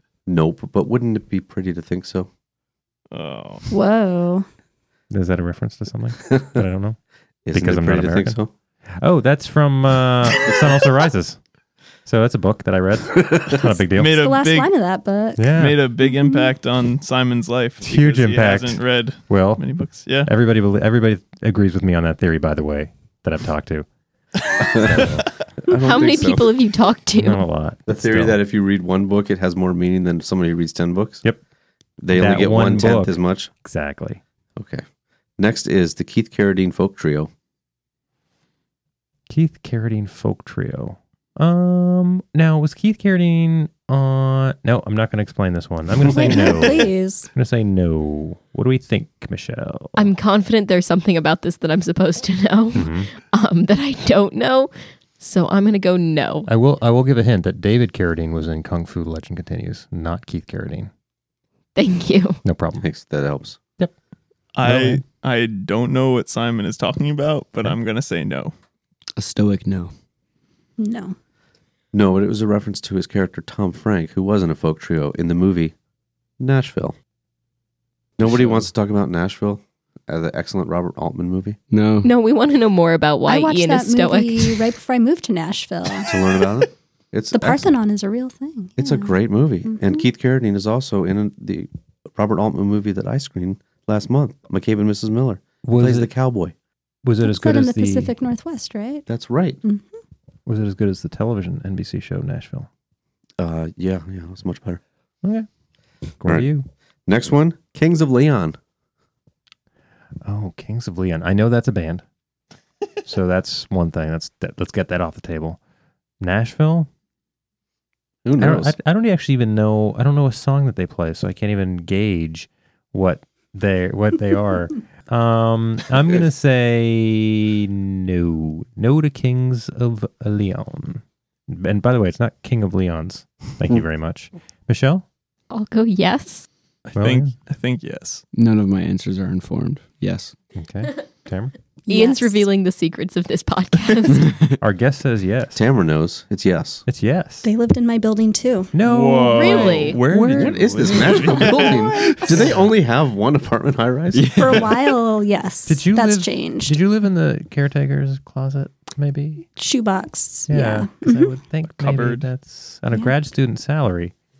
Nope. But wouldn't it be pretty to think so? Oh. Whoa. Is that a reference to something Isn't that I don't know? it I'm not pretty to think American. so? Oh, that's from uh, The Sun Also Rises. So that's a book that I read. It's not a big deal. Made The a last big line of that book. yeah. made a big impact on Simon's life. because Huge he impact. hasn't read well, many books. Yeah. everybody belie- everybody agrees with me on that theory, by the way, that I've talked to. I don't How think many so. people have you talked to? Not a lot. The but theory still. that if you read one book, it has more meaning than somebody who reads 10 books? Yep. They That only get one one tenth book. as much? Exactly. Okay. Next is the Keith Carradine Folk Trio. Keith Carradine Folk Trio. Um, now was Keith Carradine on? No, I'm not going to explain this one. I'm going to say Wait, no. no, I'm going please. to say no. What do we think, Michelle? I'm confident there's something about this that I'm supposed to know Mm-hmm. Mhm. um, that I don't know. So I'm gonna go no. I will. I will give a hint that David Carradine was in Kung Fu Legend Continues, not Keith Carradine. Thank you. No problem. Thanks. That helps. I I don't know what Simon is talking about, but I'm gonna say no. A stoic no. No. No, but it was a reference to his character Tom Frank, who was in a folk trio in the movie Nashville. Nobody Sure. wants to talk about Nashville, uh, the excellent Robert Altman movie, No. No, we want to know more about why I watched Ian that is stoic. movie right before I moved to Nashville. to learn about it. It's the excellent. Parthenon is a real thing. It's a yeah. great movie. And Mhm. Keith Carradine is also in the Robert Altman movie that I screened last month, McCabe and Mrs. Miller. Was plays the it, cowboy. was it It's as good set in as the the Pacific Northwest, right? That's right. Was it as good as the television NBC show Nashville? Uh, yeah, yeah, it's much better. Okay. Go All right. to you. Next one, Kings of Leon. Oh, Kings of Leon. I know that's a band. so that's one thing. That's that, let's get that off the table. Nashville. Who I don't, knows? I, I don't actually even know. I don't know a song that they play, so I can't even gauge what they what they are. um, I'm gonna say no, no to Kings of Leon. And by the way, it's not King of Leon's. Thank you very much, Michelle. I'll go yes. I Well, think I think yes. None of my answers are informed. Yes. Okay, Tamara. Ian's Yes. revealing the secrets of this podcast. Our guest says yes. Tamara knows. It's yes. it's yes. They lived in my building too. no, Whoa. Really? Where, Where- did you What is this live? magical building? Do they only have one apartment high rise? For a while, yes. Did you That's live- changed. Did you live in the caretaker's closet? Maybe. Shoebox. Yeah, Yeah. 'cause I would think maybe cupboard. that's on a Yeah. grad student salary,